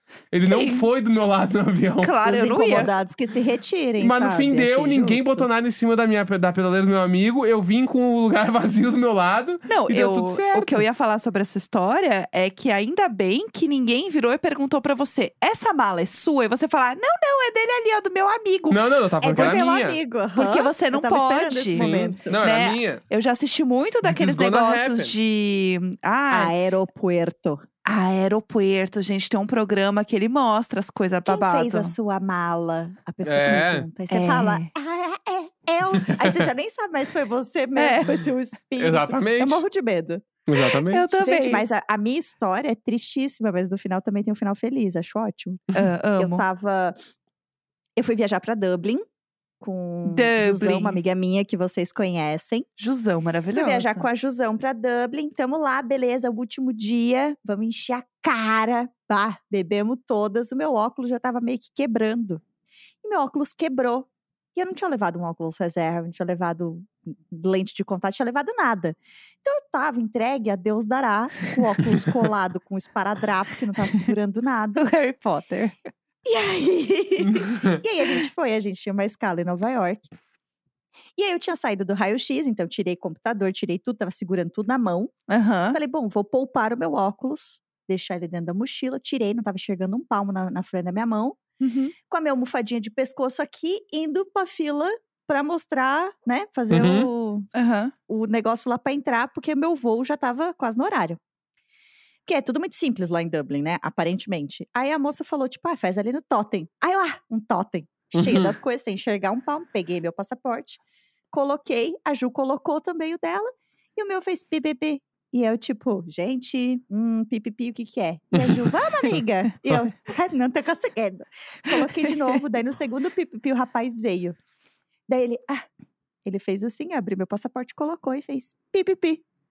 Ele Sim. não foi do meu lado no avião. Claro, Os eu não ia. incomodados que se retirem. Mas no sabe? fim deu, Achei ninguém justo. botou nada em cima da minha da pedaleira do meu amigo. Eu vim com o lugar vazio do meu lado. Não, e eu, deu tudo certo. o que eu ia falar sobre essa história é que ainda bem que ninguém virou e perguntou pra você: essa mala é sua? E você falar: não, não, é dele ali, ó, do meu amigo. Não, não, não, tá É falando do que meu era minha. amigo. aham. Porque você Eu não tava esperando pode. esse Sim. momento. Não, era né? minha. Eu já assisti muito daqueles is gonna happen. negócios de. Ah, Aeropuerto. aeroporto, gente. Tem um programa que ele mostra as coisas Quem babadas. fez a sua mala? A pessoa É. pergunta. Aí você É. fala, ah, é eu. Aí você já nem sabe mais se foi você mesmo, É. foi seu espírito. Exatamente. Eu morro de medo. Exatamente. Eu também. Gente, mas a, a minha história é tristíssima, mas no final também tem um final feliz, acho ótimo. Ah, Eu amo. tava. Eu fui viajar pra Dublin com Jusão, Dublin. uma amiga minha que vocês conhecem. Jusão, Fui maravilhosa. viajar com a Jusão pra Dublin. Tamo lá, beleza, o último dia. Vamos encher a cara. Bah, bebemos todas. O meu óculos já tava meio que quebrando. E meu óculos quebrou. E eu não tinha levado um óculos reserva, não tinha levado lente de contato, não tinha levado nada. Então eu tava entregue a Deus dará, com o óculos colado com esparadrapo, que não tava segurando nada. do Harry Potter. E aí? e aí a gente foi, a gente tinha uma escala em Nova York. E aí eu tinha saído do raio-x, então tirei computador, tirei tudo, tava segurando tudo na mão. Aham. Falei, bom, vou poupar o meu óculos, deixar ele dentro da mochila. Tirei, não tava enxergando um palmo na, na frente da minha mão. Uhum. Com a minha almofadinha de pescoço aqui, indo pra fila pra mostrar, né, fazer Uhum. o Aham. o negócio lá para entrar, porque meu voo já tava quase no horário. Porque é tudo muito simples lá em Dublin, né? Aparentemente. Aí a moça falou, tipo, ah, faz ali no totem. Aí eu, ah, um totem. Cheio das coisas, sem enxergar um palmo. Peguei meu passaporte, coloquei, a Ju colocou também o dela, e o meu fez pipipi. E eu, tipo, gente, hum, pipipi, o que que é? E a Ju, vamos, amiga! E eu, "Ah, não tô conseguindo. Coloquei de novo, daí no segundo pipipi o rapaz veio. Daí ele, ah, ele fez assim, abriu meu passaporte, colocou e fez pipipi.